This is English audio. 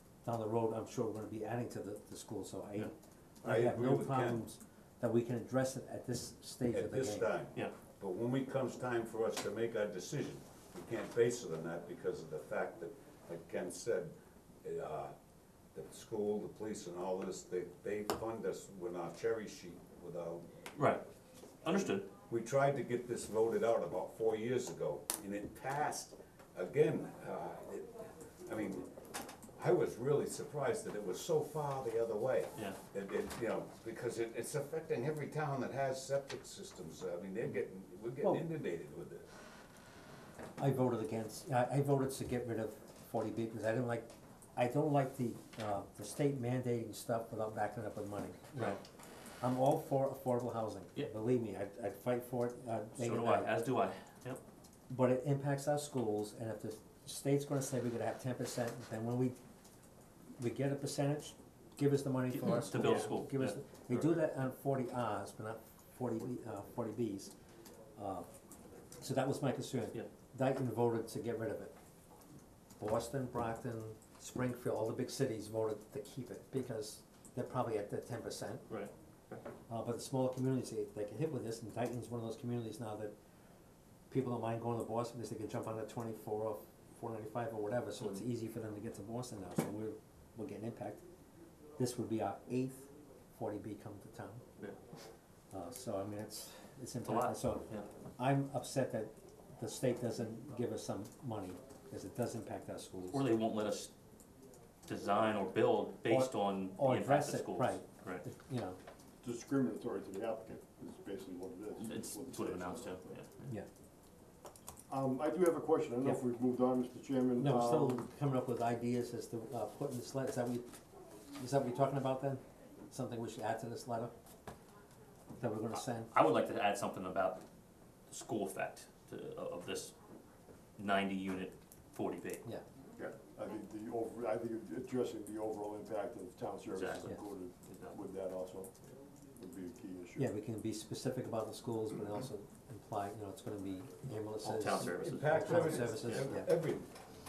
down the road, I'm sure we're gonna be adding to the, the school, so Yeah. I, I I have agree no with Ken. problems that we can address it at this stage of At the game. this time. yeah, But when we comes time for us to make our decision, we can't base it on that because of the fact that, like Ken said, uh, the school, the police and all this, they, they fund us with our cherry sheet, with our, right, understood, we tried to get this voted out about four years ago and it passed again. uh, it- I mean, I was really surprised that it was so far the other way. Yeah. It, it, you know, because it, it's affecting every town that has septic systems. I mean, they're getting, we're Well- getting inundated with it. I voted against, I, I voted to get rid of forty B because I didn't like, I don't like the, uh, the state mandating stuff without backing it up with money. Right. I'm all for affordable housing. Yeah. Believe me, I'd, I'd fight for it, uh, day so and do I, night. as do I, yep, But it impacts our schools, and if the state's gonna say we're gonna have ten percent, then when we, we get a percentage, give us the money for our To schools. build a school, Give us, yeah. the- they do that on forty Rs, but not forty B, uh, forty Bs. Uh, so that was my concern. Yeah. Dayton voted to get rid of it. Boston, Brockton, Springfield, all the big cities voted to keep it, because they're probably at the ten percent. right, Uh, but the smaller communities, they, they get hit with this, and Dayton's one of those communities now that people don't mind going to Boston, because they can jump on the twenty-four or four ninety-five or whatever, so it's Mhm. easy for them to get to Boston now, so we're, we're getting impacted. This would be our eighth forty B come to town, yeah, uh, so I mean, it's, it's a lot. impactful, so yeah, I'm upset that the state doesn't give us some money, because it does impact our schools. or they won't let us design or build based on the or impact address of it, schools. right. Right, You know, discriminatory to the applicant is basically what it is. it's, what it's it what it says. amounts to, yeah, yeah, Um, I do have a question, I don't know if we've moved on, Mr. Chairman. no, we're still Um, coming up with ideas as to, uh, putting this letter, is that we, is that what you're talking about then? Something we should add to this letter? That we're gonna send? I would like to add something about the school effect to, of this ninety unit forty B. Yeah, yeah, I think the over, I think addressing the overall impact of town services Exactly. included with that also would be a key issue. yeah, we can be specific about the schools, but also imply, you know, it's gonna be ambulances. All town services, Impact Impact services, services, yeah. every,